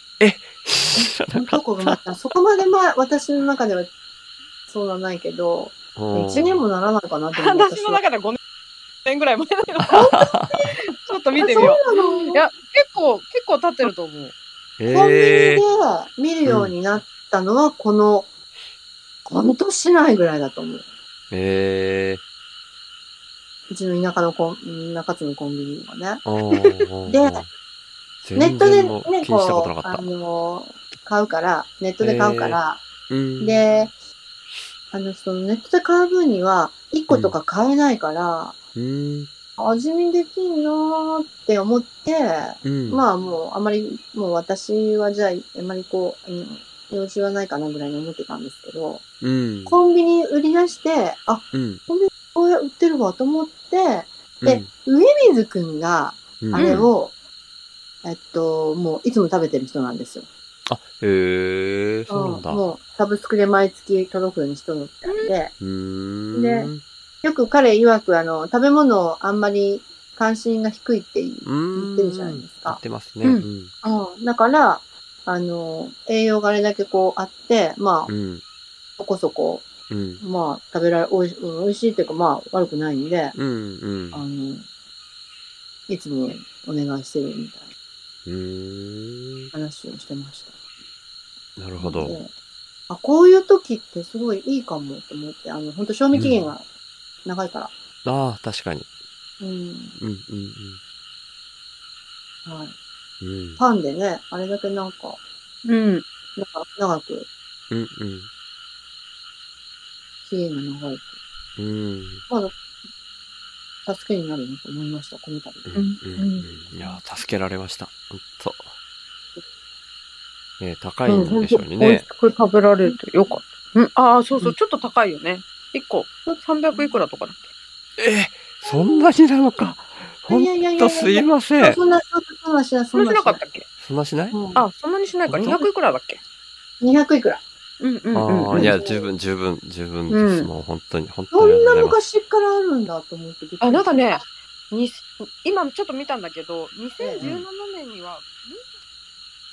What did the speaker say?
知らなかどっこがまた、そこまでまあ、私の中では、そうはないけど、た。うん1年もならないかなって思私私のは中では5年ぐらい前だ けど、ちょっと見てみよあそうう。ないのや、結構、結構経ってると思う。コンビニへで見るようになったのは、この、半年ないぐらいだと思う。えー。うちの田舎のコン、中津のコンビニはね。あーで、ネネットでね、気にしたことなこう、かっあた。の、買うから、ネットで買うから、うん、で、あの、そのネットで買う分には、1個とか買えないから、うん、味見できんなーって思って、うん、まあもう、あまり、もう私はじゃあ、あまりこう、うん用事はないかなぐらいに思ってたんですけど、うん、コンビニ売り出して、あ、うん、これ売ってるわと思って、で、上水くんが、うん、あれを、えっと、もういつも食べてる人なんですよ。あ、へえ、そうなんだ。うもうサブスクで毎月届くようにしとるみたいで、ーん。でよく彼曰くあの、食べ物をあんまり関心が低いって言う。言言ってるじゃないですか言ってますね。ううん。うんだから、あの、栄養があれだけこうあって、まうあ、ん。そこそこ、うん。まあ、食べられ、おいしうん美味しいっていうか、まあ、悪くないんで、うん。うん。あの、いつもお願いしてるみたいなうーん。話をしてました。なるほど。であ、こういう時ってすごいいいかもと思って、あの、本当賞味期限が長いから。ああ、確かに。うん。うん。うん。はい。うん。パンでね、あれだけなんか、うん。なんか長く、うん。期限が長いっうて、ん。うん。助けになるなと思いました、この度。うんうんうんいやー、助けられました。ほんと。ね高いんでしょうに美味ねし。く食べられてよかった。うん、ああ、そうそう、ちょっと高いよね。1個、300いくらとかだっえーそんなになのか。ほいやいやんいやいやとすいません。そんな、そんな、そんなしない、けそそんんななししななかっいたっけそんなしないうんあ、そんなにしないか、200いくらだっけ200いくら。うんうんうんあうあ、ん。いや、うん十分、十分、十分です。うんもう本当に、本そ当にありんがなとうございます。昔からあるんだと思ってびっくりしたあ、なんかね、に今ちょっと見たんだけど、2017年には、